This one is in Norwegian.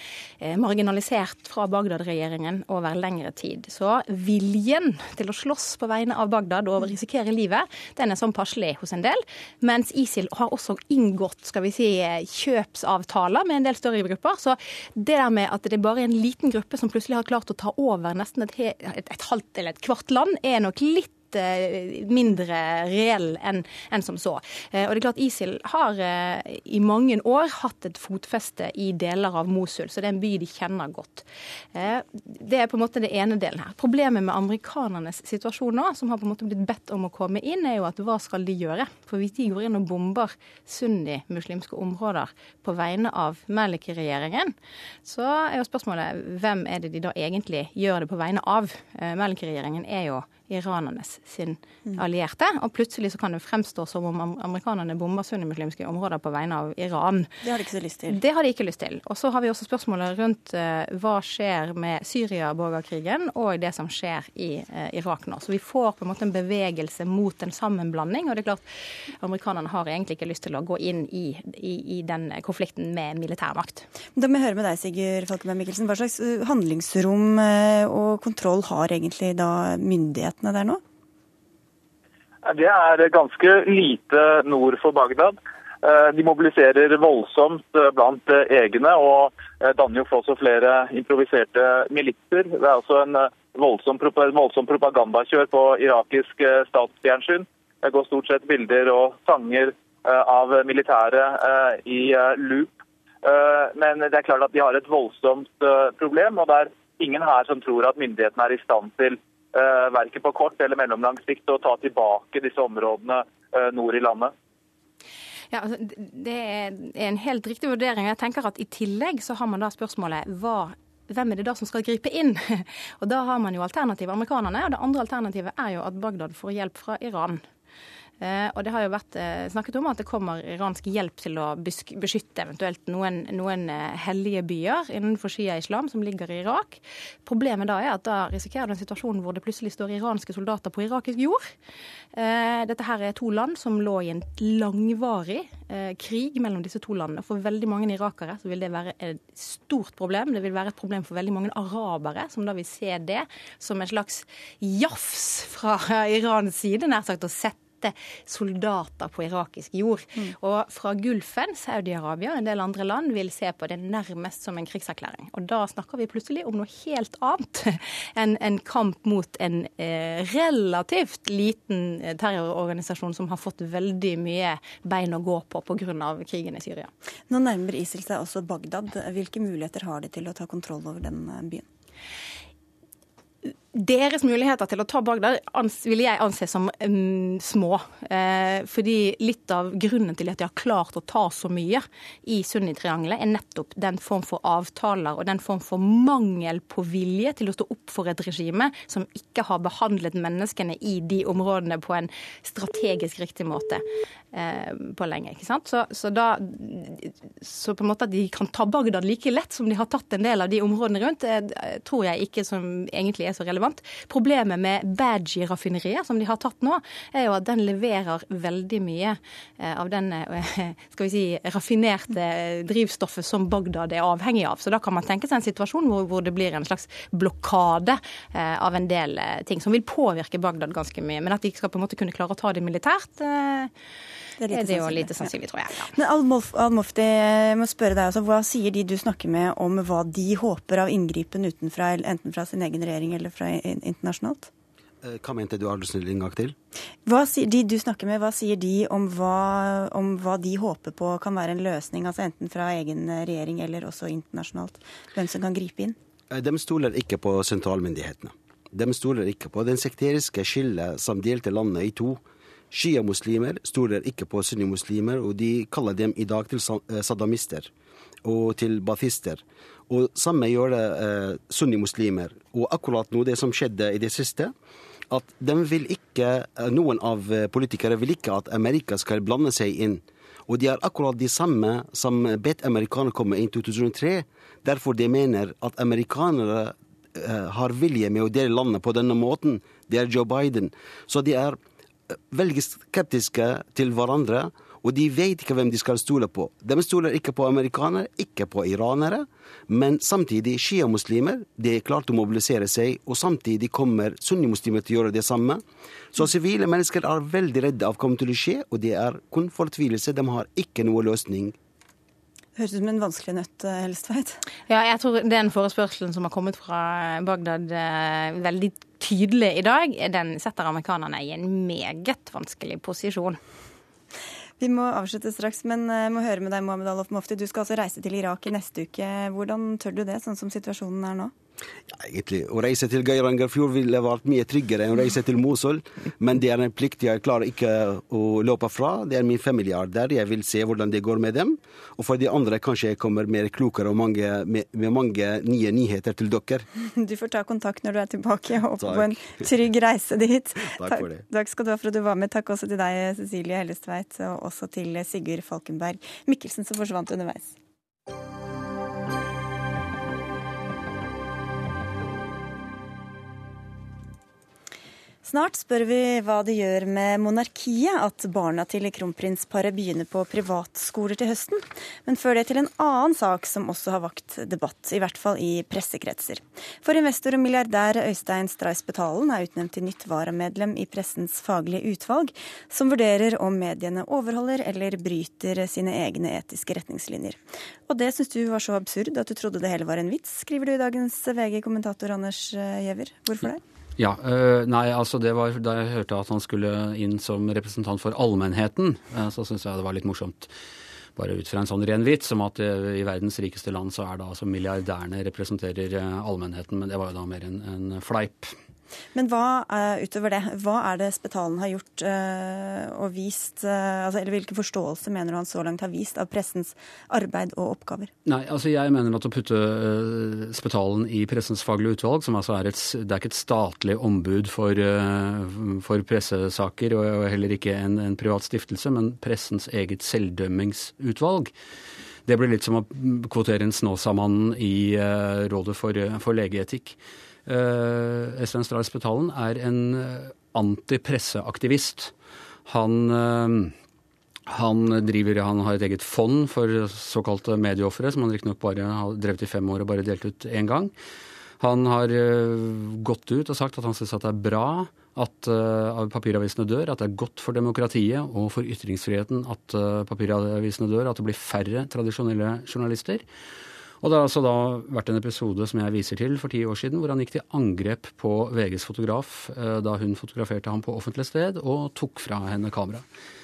eh, marginalisert fra Bagdad-regjeringen over lengre tid. Så viljen til å slåss på vegne av Bagdad og risikere livet, den er sånn passelig hos en del. Mens ISIL har også inngått skal vi si, kjøpsavtaler med en del større grupper. Så det der med at det er bare en liten gruppe som plutselig har klart å ta over nesten et, et, et halvt eller et kvart land, er nok litt Eh, mindre reell enn en som så. Eh, og det er klart ISIL har eh, i mange år hatt et fotfeste i deler av Mosul, så det er en by de kjenner godt. Det er på en måte det ene delen her. Problemet med amerikanernes situasjon nå, som har på en måte blitt bedt om å komme inn, er jo at hva skal de gjøre? For hvis de går inn og bomber sunni-muslimske områder på vegne av Maliki-regjeringen, så er jo spørsmålet hvem er det de da egentlig gjør det på vegne av? Maliki-regjeringen er jo iranernes sin allierte. Og plutselig så kan det fremstå som om amerikanerne bomber sunnimuslimske områder på vegne av Iran. Det har de ikke så lyst til. Det har de ikke lyst til. Og så har vi også spørsmålet rundt uh, hva skjer med Syria-borgerkrigen og det som skjer i uh, Irak nå. Så vi får på en måte en bevegelse mot en sammenblanding. Og det er klart, amerikanerne har egentlig ikke lyst til å gå inn i, i, i den konflikten med militærmakt. Da må jeg høre med deg, Sigurd Falkenberg Mikkelsen. Hva slags eh, handlingsrom og kontroll har egentlig da myndighetene myndighetene der nå? Det er ganske lite nord for Bagdad. Eh, de mobiliserer voldsomt eh, blant eh, egne og danner jo også flere improviserte militser. Det er også en voldsom, voldsom propagandakjør på irakisk statsfjernsyn. Det går stort sett bilder og sanger av militære i loop. Men det er klart at de har et voldsomt problem, og det er ingen her som tror at myndighetene er i stand til verken på kort eller mellomlang sikt, å ta tilbake disse områdene eh, nord i landet. Ja, altså, Det er en helt riktig vurdering. Jeg tenker at I tillegg så har man da spørsmålet hva hvem er det da som skal gripe inn? Og Da har man jo alternativet amerikanerne. og Det andre alternativet er jo at Bagdad får hjelp fra Iran. Eh, og det har jo vært eh, snakket om at det kommer iransk hjelp til å beskytte eventuelt noen, noen eh, hellige byer innenfor Shia-islam som ligger i Irak. Problemet da er at da risikerer du en situasjon hvor det plutselig står iranske soldater på irakisk jord. Dette her er to land som lå i en langvarig krig mellom disse to landene. For veldig mange irakere så vil det være et stort problem. Det vil være et problem for veldig mange arabere, som da vil se det som en slags jafs fra Irans side, nær sagt å sette sette soldater på irakisk jord. Mm. Og fra Gulfen, Saudi-Arabia og en del andre land vil se på det nærmest som en krigserklæring. Og da snakker vi plutselig om noe helt annet enn en kamp mot en eh, relativt liten eh, terrororganisasjon som har fått veldig mye bein å gå på pga. krigen i Syria. Nå nærmer ISIL seg også Bagdad. Hvilke muligheter har de til å ta kontroll over den eh, byen? Deres muligheter til å ta Bagdad vil jeg anse som um, små. Eh, fordi litt av grunnen til at de har klart å ta så mye i Sunni-triangelet, er nettopp den form for avtaler og den form for mangel på vilje til å stå opp for et regime som ikke har behandlet menneskene i de områdene på en strategisk riktig måte eh, på lenge. ikke sant? Så, så, da, så på en måte at de kan ta Bagdad like lett som de har tatt en del av de områdene rundt, eh, tror jeg ikke som egentlig er så relevant relevant. Problemet med Badgie-raffineriet, som de har tatt nå, er jo at den leverer veldig mye eh, av den eh, skal vi si, raffinerte drivstoffet som Bagdad er avhengig av. Så da kan man tenke seg en situasjon hvor, hvor det blir en slags blokade eh, av en del ting som vil påvirke Bagdad ganske mye. Men at de skal på en måte kunne klare å ta det militært det er, det er jo lite sannsynlig, tror jeg. Ja. Men Al-Mofti, jeg må spørre deg også, hva sier de du snakker med om hva de håper av inngripen utenfra, enten fra sin egen regjering eller fra internasjonalt? Eh, hva mente du, er du snill, en gang til? Hva sier de du snakker med, hva sier de om hva, om hva, de håper på kan være en løsning, altså enten fra egen regjering eller også internasjonalt? Hvem som kan gripe inn? Eh, de stoler ikke på sentralmyndighetene. De stoler ikke på den sekteriske skillet som delte landet i to Shia-muslimer stoler ikke på sunnimuslimer, og de kaller dem i dag til eh, saddamister og til bathister. Og samme gjør det eh, sunnimuslimer. Og akkurat nå, det som skjedde i det siste, at ikke, eh, noen av eh, politikere vil ikke at Amerika skal blande seg inn. Og de er akkurat de samme som bedt amerikanere komme inn i 2003. Derfor de mener at amerikanere har vilje med å dele landet på denne måten. Det er Joe Biden. Så de er veldig skeptiske til hverandre, og de vet ikke hvem de skal stole på. De stoler ikke på amerikanere, ikke på iranere, men samtidig sjiamuslimer. De er klart å mobilisere seg, og samtidig kommer sunnimuslimer til å gjøre det samme. Så sivile mennesker er veldig redde av hva kommer til å skje, og det er kun fortvilelse. De har ikke noe løsning Høres ut som en vanskelig nøtt, eh, Helstveit. Ja, jeg tror den forespørselen som har kommet fra Bagdad eh, veldig tydelig i dag, den setter amerikanerne i en meget vanskelig posisjon. Vi må avslutte straks, men jeg eh, må høre med deg, Mohammed Alof Mofti. Du skal altså reise til Irak i neste uke. Hvordan tør du det, sånn som situasjonen er nå? Ja, egentlig, Å reise til Geirangerfjord ville vært mye tryggere enn å reise til Mosul. Men det er en plikt jeg klarer ikke å løpe fra. Det er min familie der. Jeg vil se hvordan det går med dem. Og for de andre kanskje jeg kommer mer klokere og mange, med, med, mange nye nyheter til dere. Du får ta kontakt når du er tilbake. Jeg håper på en trygg reise dit. Takk for det. Takk skal du ha for at du var med. Takk også til deg, Cecilie Hellestveit, og også til Sigurd Falkenberg Mikkelsen, som forsvant underveis. Snart spør vi hva det gjør med monarkiet at barna til kronprinsparet begynner på privatskoler til høsten. Men før det til en annen sak som også har vakt debatt, i hvert fall i pressekretser. For investor og milliardær Øystein Stray Spetalen er utnevnt til nytt varamedlem i Pressens faglige utvalg, som vurderer om mediene overholder eller bryter sine egne etiske retningslinjer. Og det syns du var så absurd at du trodde det hele var en vits, skriver du i dagens VG-kommentator Anders Giæver. Hvorfor det? Ja, øh, nei, altså det var Da jeg hørte at han skulle inn som representant for allmennheten, øh, så syns jeg det var litt morsomt. Bare ut fra en sånn ren vits om at øh, i verdens rikeste land så er da altså milliardærene representerer allmennheten, men det var jo da mer en, en fleip. Men hva uh, utover det, hva er det Spetalen har gjort uh, og vist, uh, altså, eller hvilken forståelse mener du han så langt har vist av pressens arbeid og oppgaver? Nei, altså Jeg mener at å putte Spetalen i Pressens faglige utvalg, som altså er et, det er ikke et statlig ombud for, for pressesaker, og, heller ikke en, en privat stiftelse, men pressens eget selvdømmingsutvalg. Det blir litt som å kvotere en Snåsamannen i Rådet for, for legeetikk. Uh, Espen Stray Spetalen er en eh, antipresseaktivist. Han, uh, han, driver, han har et eget fond for såkalte medieofre, som han riktignok bare har drevet i fem år og bare delt ut én gang. Han har gått ut og sagt at han syns det er bra at papiravisene dør, at det er godt for demokratiet og for ytringsfriheten at papiravisene dør, at det blir færre tradisjonelle journalister. Og det har altså da vært en episode som jeg viser til for ti år siden, hvor han gikk til angrep på VGs fotograf eh, da hun fotograferte ham på offentlig sted, og tok fra henne kameraet.